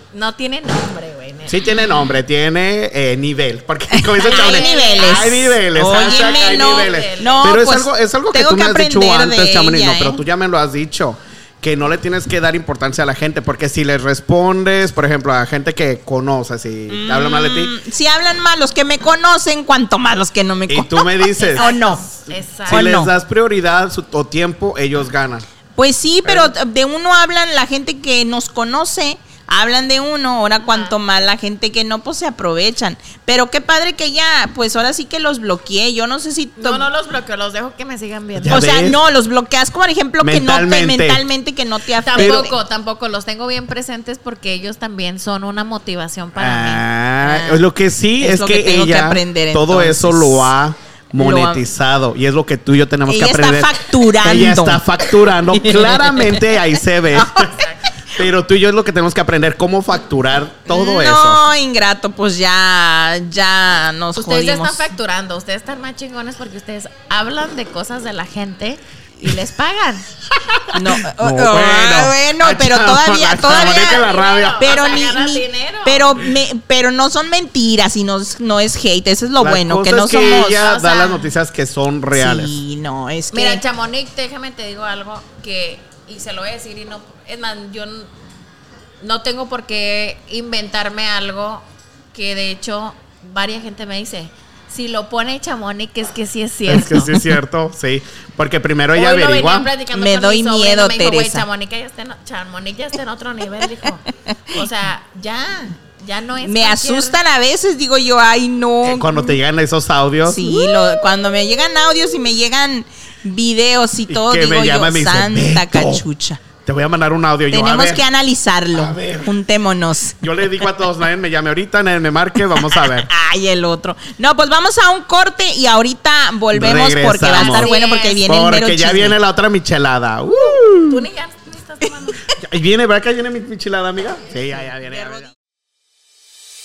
No tiene nombre, güey. neta. Sí tiene nombre, tiene eh, nivel. Porque como dice Hay Chaune, niveles. Hay niveles. Óyeme, hashtag hay no, niveles. no, pero es pues, algo, es algo que tengo tú me que has dicho aprender antes, de Chamonix, ella, no, pero ¿eh? tú ya me lo has dicho. Que no le tienes que dar importancia a la gente. Porque si les respondes, por ejemplo, a gente que conoces y habla mal de ti. Mm, Si hablan mal los que me conocen, cuanto más los que no me Y conocen. tú me dices, Mm. ¿O no? Exacto. si ¿O les no? das prioridad su- o tiempo, ellos ganan. Pues sí, pero de uno hablan la gente que nos conoce, hablan de uno, ahora cuanto más la gente que no, pues se aprovechan. Pero qué padre que ya, pues ahora sí que los bloqueé, yo no sé si... to- No, no los bloqueo, los dejo que me sigan viendo. Ya o sea, ves. no, los bloqueas como por ejemplo que no te Mentalmente. mentalmente que no te afecte. Tampoco, tampoco. Los tengo bien presentes porque ellos también son una motivación para Ah, mí. Ah, Lo que sí Es es, lo que, que tengo que ella aprender, todo entonces. eso lo ha monetizado y es lo que tú y yo tenemos Ella que está aprender. facturando. Ella está facturando, claramente ahí se ve. Pero tú y yo es lo que tenemos que aprender, cómo facturar todo no, eso. ingrato, pues ya, ya nos ustedes ya jodimos. están facturando. Ustedes están más chingones porque ustedes hablan de cosas de la gente y les pagan. No, oh, bueno. oh, ah, bueno, Ah, pero chao, todavía, la todavía. chamonita la rabia. Pero Vas a ni, ganar ni- dinero. pero me- pero no son mentiras y no, es- no es hate, eso es lo La bueno, que cosa no es somos. ella o da sea, las noticias que son reales. Sí, no, es que Mira, Chamonix, déjame te digo algo que. Y se lo voy a decir y no. Es más, yo n- no tengo por qué inventarme algo que de hecho, varias gente me dice. Si lo pone Chamonix, es que sí es cierto. Es que sí es cierto, sí. Porque primero ella Hoy lo venía averigua. platicando Me con doy mi sobrino, miedo, me dijo, "Güey, Teresa". Chamonix ya, está en, Chamonix ya está en otro nivel, dijo. O sea, ya, ya no es. me cualquier- asustan a veces, digo yo, ay no. que Cuando te llegan esos audios, Sí, lo- cuando me llegan audios y me llegan videos y Y todo, que me digo yo, llaman y me dicen, santa "Beto". cachucha. te voy a mandar un audio. y Yo, a Tenemos ver, que analizarlo. A ver. Juntémonos. yo le digo a todos, nadie me llame ahorita, nadie me marque, vamos a ver. Ay, el otro. No, pues vamos a un corte y ahorita volvemos porque va a estar Regresamos. bueno porque Así viene el mero Porque ya chisme. viene la otra michelada. Uh, Tú ni ya ni estás tomando. ya- y viene, ¿verdad que viene mi michelada, amiga? Sí, ya, ya viene. ya viene.